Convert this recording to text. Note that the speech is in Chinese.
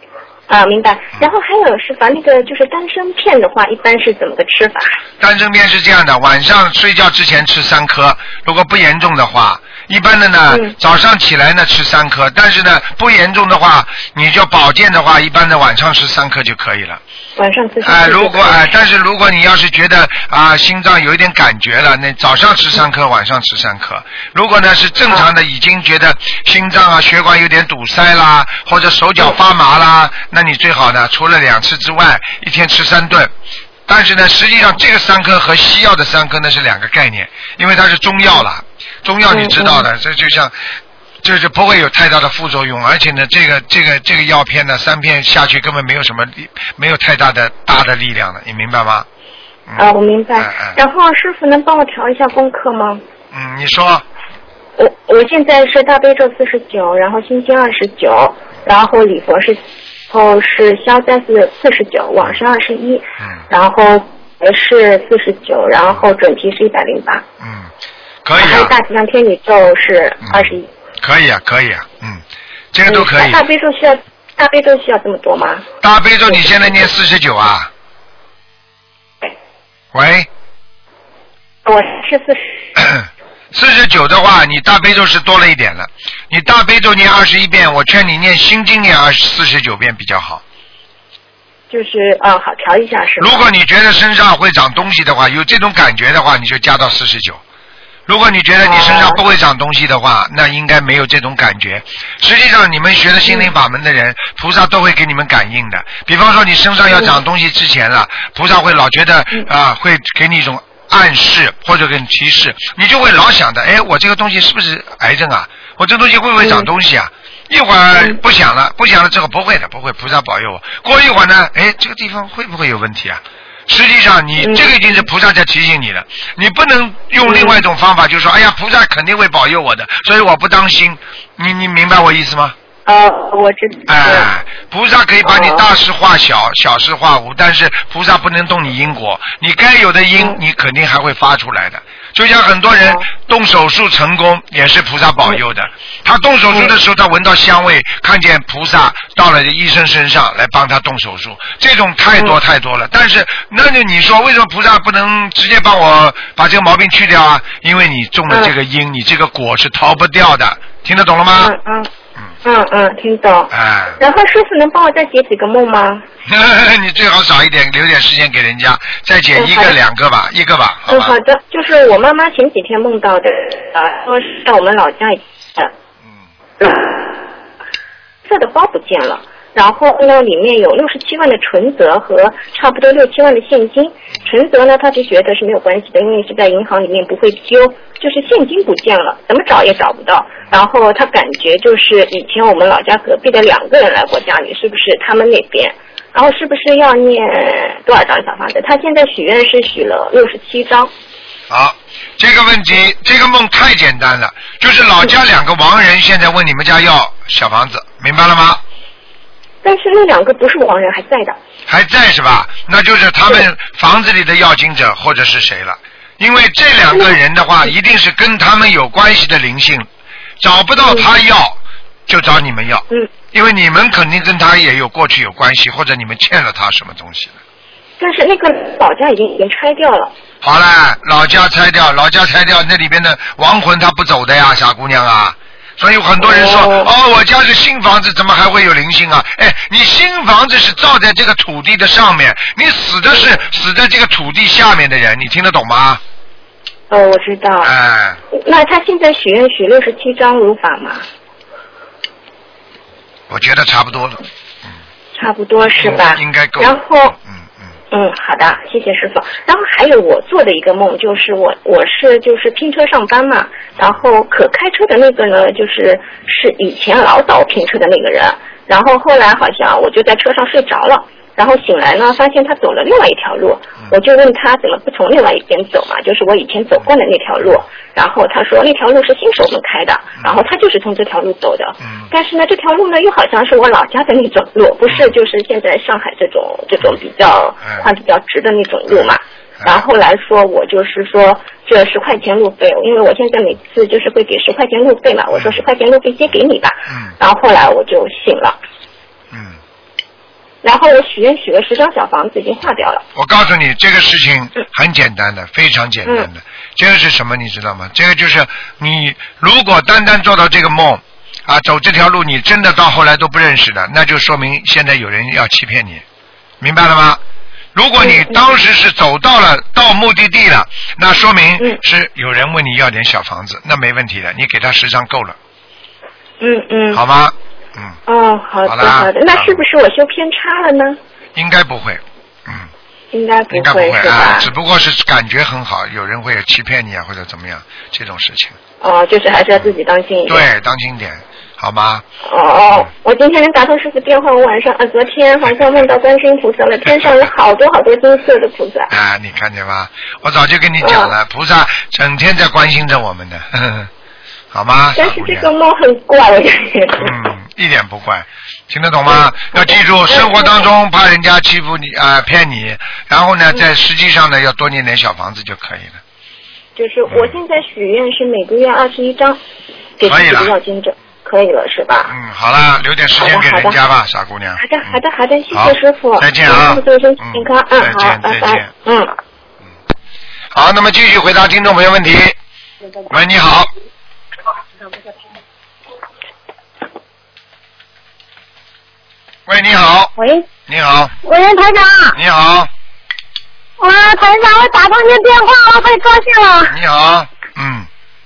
啊，明白。然后还有是把那个就是丹参片的话，一般是怎么个吃法？丹参片是这样的，晚上睡觉之前吃三颗，如果不严重的话，一般的呢，嗯早上起来呢吃三颗，但是呢不严重的话，你就保健的话，一般的晚上吃三颗就可以了。晚上自己哎、如果哎、但是如果你要是觉得啊、心脏有一点感觉了，那早上吃三颗，晚上吃三颗。如果呢是正常的，已经觉得心脏啊血管有点堵塞啦，或者手脚发麻啦，那你最好呢，除了两次之外，一天吃三顿。但是呢，实际上这个三颗和西药的三颗呢是两个概念，因为它是中药啦，中药你知道的，这就像就是不会有太大的副作用，而且呢，这个这个这个药片呢，三片下去根本没有什么力，没有太大的大的力量的，你明白吗？嗯、啊，我明白。嗯嗯然后师傅能帮我调一下功课吗？嗯，你说，我我现在是大悲咒四十九，然后心经二十九，然后礼佛是，然后是消灾是四十九，往生二十一，嗯然后呃是四十九，然后准提是一百零八，嗯，可以还有啊哎大，吉祥天女咒是嗯二十一。可以啊，可以啊，嗯，这个都可以嗯。大悲咒需要大悲咒需要这么多吗？大悲咒你现在念四十九啊？喂，我是四十， 四十九的话，你大悲咒是多了一点了。你大悲咒念二十一遍，我劝你念心经念二四十九遍比较好。就是啊，好调一下是吗？如果你觉得身上会长东西的话，有这种感觉的话，你就加到四十九。如果你觉得你身上不会长东西的话，那应该没有这种感觉。实际上，你们学的心灵法门的人，菩萨都会给你们感应的。比方说，你身上要长东西之前了，菩萨会老觉得啊、会给你一种暗示或者给你提示，你就会老想着，哎，我这个东西是不是癌症啊？我这东西会不会长东西啊？一会儿不想了，不想了之后不会的，不会，菩萨保佑我。过一会儿呢，哎，这个地方会不会有问题啊？实际上你，这个已经是菩萨在提醒你了，你不能用另外一种方法，就是说，哎呀，菩萨肯定会保佑我的，所以我不当心。你你明白我意思吗？呃，我知哎，菩萨可以把你大事化小，小事化无，但是菩萨不能动你因果，你该有的因，你肯定还会发出来的。就像很多人动手术成功，也是菩萨保佑的。他动手术的时候，他闻到香味，看见菩萨到了医生身上来帮他动手术，这种太多太多了。但是，那就你说为什么菩萨不能直接帮我把这个毛病去掉啊？因为你种了这个因，你这个果是逃不掉的。听得懂了吗？嗯嗯嗯嗯，听懂。哎。然后师傅能帮我再解几个梦吗？ 你最好少一点，留点时间给人家，再减嗯一好个的两个吧，一个吧，好嗯，吧好？的，就是我妈妈前几天梦到的，呃，说是在我们老家以前，嗯，色的包不见了，然后呢，里面有六十七万的存折和差不多六七万的现金。存折呢，他就觉得是没有关系的，因为是在银行里面不会丢，就是现金不见了，怎么找也找不到。然后他感觉就是以前我们老家隔壁的两个人来过家里，是不是他们那边？然后是不是要念多少张小房子？他现在许愿是许了六十七张。好，这个问题，这个梦太简单了，就是老家两个亡人现在问你们家要小房子，明白了吗？但是那两个不是亡人，还在的。还在是吧？那就是他们房子里的要经者或者是谁了，因为这两个人的嗯话，一定是跟他们有关系的灵性，找不到他嗯要，就找你们要，因为你们肯定跟他也有过去有关系，或者你们欠了他什么东西。但是那个老家已经已经拆掉了。好了，老家拆掉，老家拆掉，那里边的亡魂他不走的呀，傻姑娘啊。所以有很多人说，哦哦我家是新房子，怎么还会有灵性啊？哎，你新房子是造在这个土地的上面，你死的是死在这个土地下面的人，你听得懂吗？哦，我知道。哎，那他现在许愿许六十七张如法吗？我觉得差不多了，差不多是吧？应该够了然后，嗯嗯，好的，谢谢师傅。然后还有我做的一个梦，就是我我是就是拼车上班嘛，然后可开车的那个呢，就是是以前老早拼车的那个人，然后后来好像我就在车上睡着了。然后醒来呢，发现他走了另外一条路，嗯我就问他怎么不从另外一边走嘛，就是我以前走过的那条路。然后他说那条路是新手们开的，嗯然后他就是从这条路走的。但是呢，这条路呢又好像是我老家的那种嗯路，不是就是现在上海这种这种比较嗯宽比较直的那种路嘛。然后来说，我就是说这十块钱路费，因为我现在每次就是会给十块钱路费嘛，嗯我说十块钱路费先给你吧。然后后来我就醒了。嗯然后我许愿许了十张小房子，已经化掉了。我告诉你，这个事情很简单的，非常简单的。这个是什么？你知道吗？这个就是你如果单单做到这个梦啊，走这条路，你真的到后来都不认识的，那就说明现在有人要欺骗你，明白了吗？如果你当时是走到了到目的地了，那说明是有人问你要点小房子，那没问题的，你给他十张够了，嗯嗯。好吗？哦，好的好啦好的，那是不是我修偏差了呢？应该不会，嗯应该不应该不会会是啊吧，？只不过是感觉很好，有人会欺骗你啊，或者怎么样这种事情。哦，就是还是要自己当心一点。对，当心点，好吗？哦哦，我今天能打通师傅电话，我晚上呃昨天晚上梦到观世音菩萨了，天上有好多好多金色的菩 萨。啊，你看见吧？我早就跟你讲嗯了，菩萨整天在关心着我们的，呵呵 好吗？但是这个梦很怪，我感觉。嗯一点不怪，听得懂嗯吗？要记住，生活当中怕人家欺负你啊、骗你，然后呢，嗯在实际上呢，要多念点小房子就可以了。就是我现在许愿是每个月二十一张，给可自己以的了要经者，可以了，是吧？嗯，好啦，留点时间给人家吧，傻姑娘。嗯好的，好的，好的，谢好谢师傅。再见啊祝师傅身体健康，嗯嗯，再好见，拜再拜见，嗯。好，那么继续回答听众朋友问题。喂，你好。喂，你好，喂你好，喂，台长，你好，哇，台长，我打通您电话，我太高兴了。你好，嗯